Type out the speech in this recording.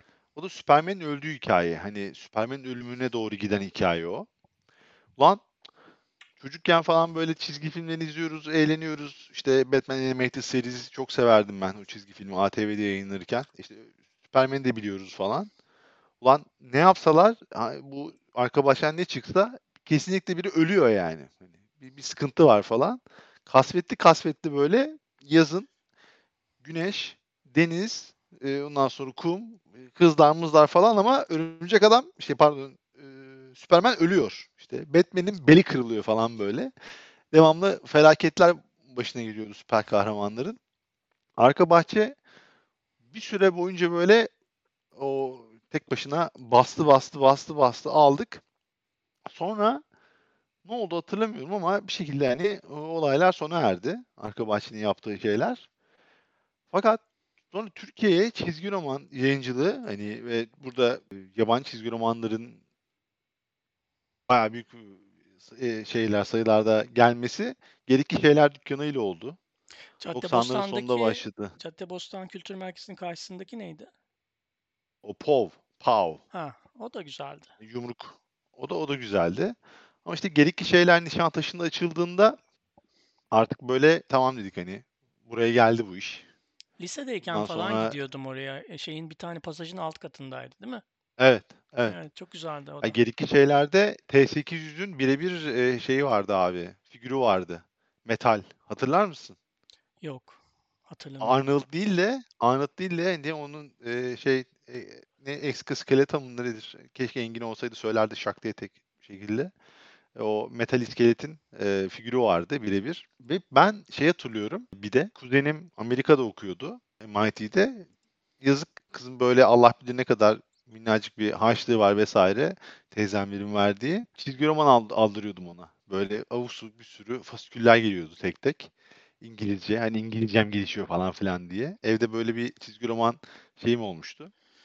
O da Superman'in öldüğü hikaye. Hani Superman'in ölümüne doğru giden hikaye o. Lan çocukken falan böyle çizgi filmlerini izliyoruz, eğleniyoruz. İşte Batman Animated Series çok severdim ben o çizgi filmi ATV'de yayınlanırken. İşte Superman'i de biliyoruz falan. Ulan ne yapsalar bu arka baştan ne çıksa kesinlikle biri ölüyor yani. Hani bir, bir sıkıntı var falan. Kasvetli kasvetli böyle yazın güneş, deniz, e, ondan sonra kum, e, kızlar mızlar falan ama örümcek adam şey pardon e, Superman ölüyor. İşte Batman'in beli kırılıyor falan böyle. Devamlı felaketler başına geliyordu süper kahramanların. Arka bahçe bir süre boyunca böyle o tek başına bastı bastı bastı bastı aldık. Sonra ne oldu hatırlamıyorum ama bir şekilde yani o olaylar sona erdi. Arka bahçenin yaptığı şeyler. Fakat sonra Türkiye'ye çizgi roman yayıncılığı hani ve burada e, yabancı çizgi romanların bayağı büyük e, şeyler sayılarda gelmesi Gerekli Şeyler Dükkanı ile oldu. 90'ların sonunda başladı. Caddebostan Kültür Merkezi'nin karşısındaki neydi? O POV, PAV, Ha, o da güzeldi. yumruk. O da o da güzeldi. Ama işte Gerekli Şeyler Nişantaşı'nda açıldığında artık böyle tamam dedik hani buraya geldi bu iş. Lisedeyken Ondan falan sonra gidiyordum oraya. E, Şeyin bir tane pasajın alt katındaydı, değil mi? evet, evet. Evet, çok güzeldi o da. Gerekli Şeyler'de T800'ün birebir e, şeyi vardı abi. Figürü vardı. Metal. Hatırlar mısın? Yok, hatırlamıyorum. Arnold değil de Arnold değil de ne onun e, şey e, ne exoskeleton mı nedir? Keşke Engin olsaydı söylerdi şak diye tek şekilde. E, O metal iskeletin e, figürü vardı birebir. Ve ben şey hatırlıyorum. Bir de kuzenim Amerika'da okuyordu. MIT'de. Yazık kızım böyle Allah bilir ne kadar minnacık bir harçlığı var vesaire. Teyzemlerin verdiği. Çizgi roman ald- aldırıyordum ona. Böyle avuçlu bir sürü fasiküller geliyordu tek tek. İngilizce. Hani İngilizcem gelişiyor falan filan diye. Evde böyle bir çizgi roman şeyim olmuştu.